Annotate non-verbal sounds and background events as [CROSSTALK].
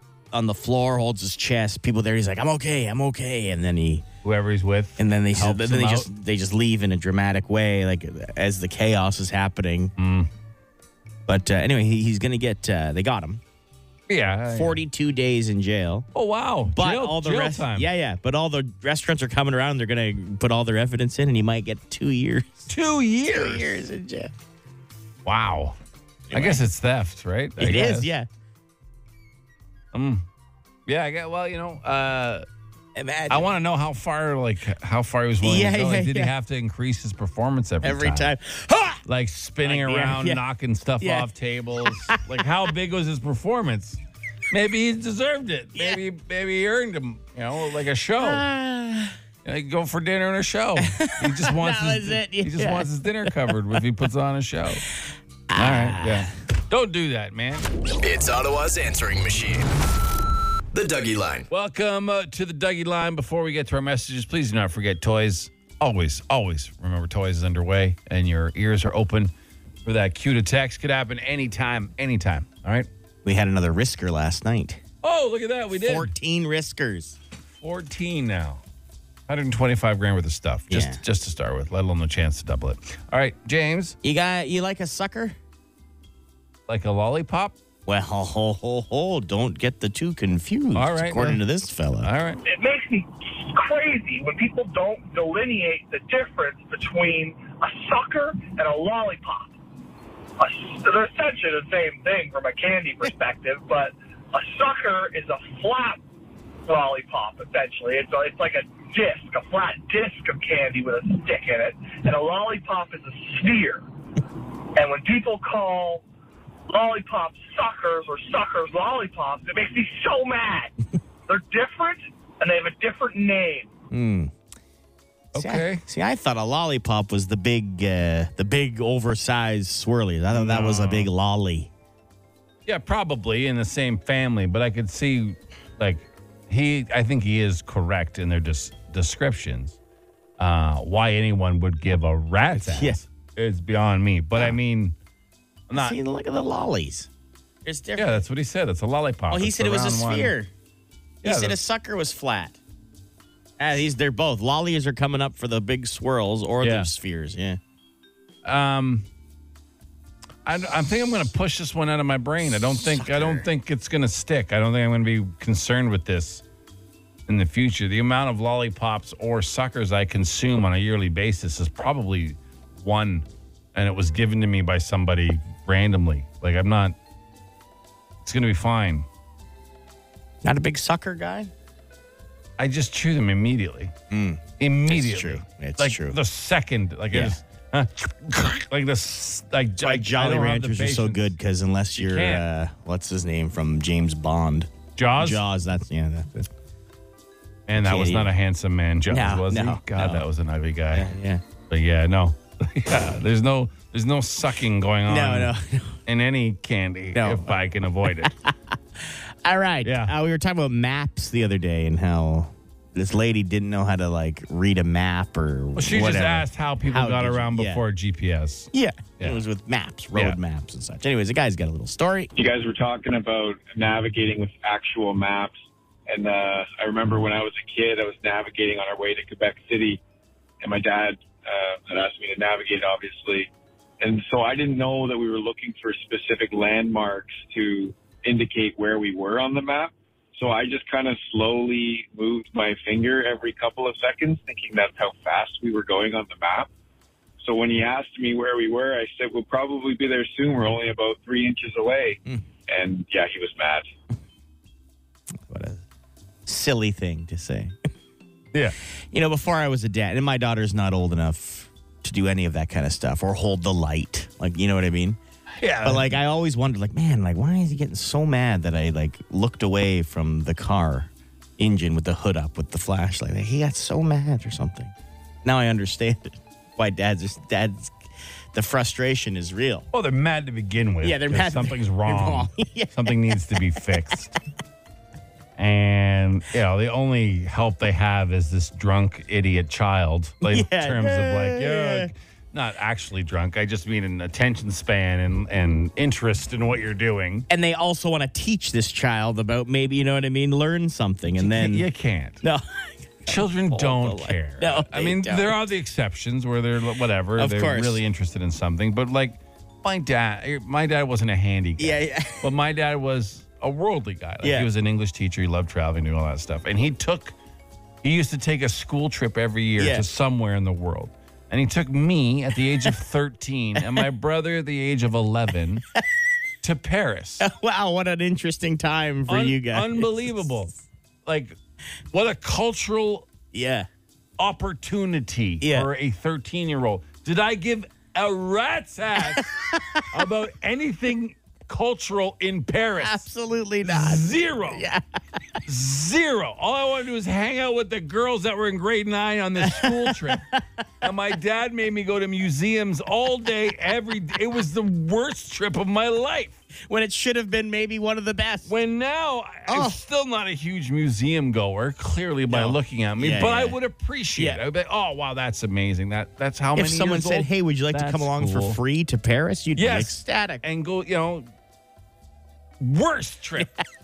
on the floor, holds his chest. People there, he's like, "I'm okay, I'm okay," and then he whoever he's with. and then they helps then they him out. just they just leave in a dramatic way, like as the chaos is happening. Mm. But uh, anyway, he, he's gonna get. Uh, they got him Oh, yeah. forty two days in jail. Oh wow. But Jail- all the jail rest, time. yeah, yeah. But all the restaurants are coming around. They're gonna put all their evidence in, and he might get two years. [LAUGHS] Two years. years in jail. Wow. I guess it's theft, right? I It is, guess. yeah. Yeah. I guess, well, you know. uh Imagine I want to know how far, like how far he was willing Yeah, to go. Like, yeah, did yeah. he have to increase his performance every, every time? time. Ha! Like spinning Like, yeah, around, yeah. knocking stuff Yeah. off [LAUGHS] tables. like how big was his performance? Maybe he deserved it. Yeah. Maybe maybe he earned him. You know, like a show. Ah. like go for dinner and a show. He [LAUGHS] just wants That his, was it, he just yeah. Ah. wants his dinner covered if he puts on a show. All [LAUGHS] right, yeah. Don't do that, man. It's Ottawa's answering machine. The Dougie Line. Welcome uh, to the Dougie Line. Before we get to our messages, please do not forget toys. Always, always remember toys is underway and your ears are open for that cue to text. Could happen anytime, anytime. All right. We had another risker last night. Oh, look at that. We did 14 riskers. 14 now. 125 grand worth of stuff just Yeah. just to start with, let alone the chance to double it. All right, James, You got you like a sucker? like a lollipop. Well, [LAUGHS] ho, ho, ho, don't get the two confused. All right, according well- to this fella. All right, it makes me crazy when people don't delineate the difference between a sucker and a lollipop. A, they're essentially the same thing from a candy perspective, but a sucker is a flat lollipop, essentially. It's, a, it's like a disc, a flat disc of candy with a stick in it, and a lollipop is a sphere. And when people call lollipops suckers or suckers lollipops, it makes me so mad. They're different and they have a different name. See, I- okay. See, I thought a lollipop was the big, uh, the big oversized swirly. I thought that was a big lolly. Yeah, probably in the same family, but I could see, like, he. I think he is correct in their des- descriptions. Uh, why anyone would give a rat's ass [LAUGHS] Yeah. is beyond me. But I mean, I'm not. see, look at the lollies. It's Yeah, different. that's what he said. It's a lollipop. oh, he It's said the it was a round one. sphere. Yeah, he said a that's- sucker was flat. Ah, these they're both lollies are coming up for the big swirls or Yeah. the spheres. Yeah. Um, I, I think I'm going to push this one out of my brain. I don't think I don't think it's going to stick. I don't think I'm going to be concerned with this in the future. The amount of lollipops or suckers I consume on a yearly basis is probably one, and it was given to me by somebody randomly. Like I'm not. It's going to be fine. Not a big sucker guy. I just chew them immediately. Immediately. It's Hmm. true. It's like true. The second, like Yeah. I just, [LAUGHS] huh, like this, like, Why Jolly Ranchers are are so good because unless you're can't. uh, what's his name from James Bond, Jaws, Jaws. That's yeah. That's it. and that was Can't not a handsome man. Jaws No, was he? no, God, no. that was an ugly guy. yeah. But yeah, no, [LAUGHS] yeah. There's no, there's no sucking going on. No, no, no. In any candy, No. if I can avoid [LAUGHS] it. All right. Yeah. Uh, we were talking about maps the other day and how this lady didn't know how to like read a map or Well, she whatever. just asked how people How got did you- around yeah. before GPS. Yeah. Yeah. It was with maps, road Yeah. maps and such. Anyways, the guy's got a little story. you guys were talking about navigating with actual maps. And uh, I remember when I was a kid, I was navigating on our way to Quebec City, and my dad uh, had asked me to navigate, obviously. And so I didn't know that we were looking for specific landmarks to indicate where we were on the map. So I just kind of slowly moved my finger every couple of seconds, thinking that's how fast we were going on the map. So when he asked me where we were, I said, "We'll probably be there soon. We're only about three inches away." And yeah, he was mad. What a silly thing to say. Yeah. You know, before I was a dad, and my daughter's not old enough to do any of that kind of stuff or hold the light. Like, you know what I mean? Yeah. But like, I always wondered, like, man, like, why is he getting so mad that I like looked away from the car engine with the hood up with the flashlight? Like, he got so mad or something. Now I understand it. Why dad's just dad's the frustration is real. Well, Oh, they're mad to begin with. Yeah, they're 'cause mad- Something's [LAUGHS] they're wrong. wrong. Yeah. Something needs to be fixed. And you know, the only help they have is this drunk idiot child. Like Yeah, in terms yeah, of like, yeah, yeah. not actually drunk. I just mean an attention span and, and interest in what you're doing. And they also want to teach this child about maybe, you know what I mean, learn [LAUGHS] something. And then you can't. no. Children don't care. No, I they mean don't. there are the exceptions where they're whatever Of they're course. really interested in something, but like my dad, my dad wasn't a handy guy. [LAUGHS] Yeah, yeah. [LAUGHS] But my dad was a worldly guy. Like, Yeah. He was an English teacher. He loved traveling, doing all that stuff. And he took, he used to take a school trip every year Yeah. to somewhere in the world. And he took me at the age [LAUGHS] of 13 and my brother at the age of 11 to Paris. Wow, what an interesting time for Un- you guys. Unbelievable. Like, what a cultural Yeah. opportunity Yeah. for a 13 year old. Did I give a rat's [LAUGHS] ass about anything cultural in Paris? Absolutely not. Zero. [LAUGHS] Zero. All I wanted to do was hang out with the girls that were in grade nine on this school trip. [LAUGHS] and my dad made me go to museums all day, every day. It was the worst trip of my life. When it should have been maybe one of the best. When now I- Oh. I'm still not a huge museum goer, clearly by No. looking at me, Yeah, but I yeah. would appreciate it. Yeah. I would be like, oh wow, that's amazing. That that's how if many someone years said, old? "Hey, would you like to That's come along cool. for free to Paris?" You'd Yes. be ecstatic. and go, you know, worst trip.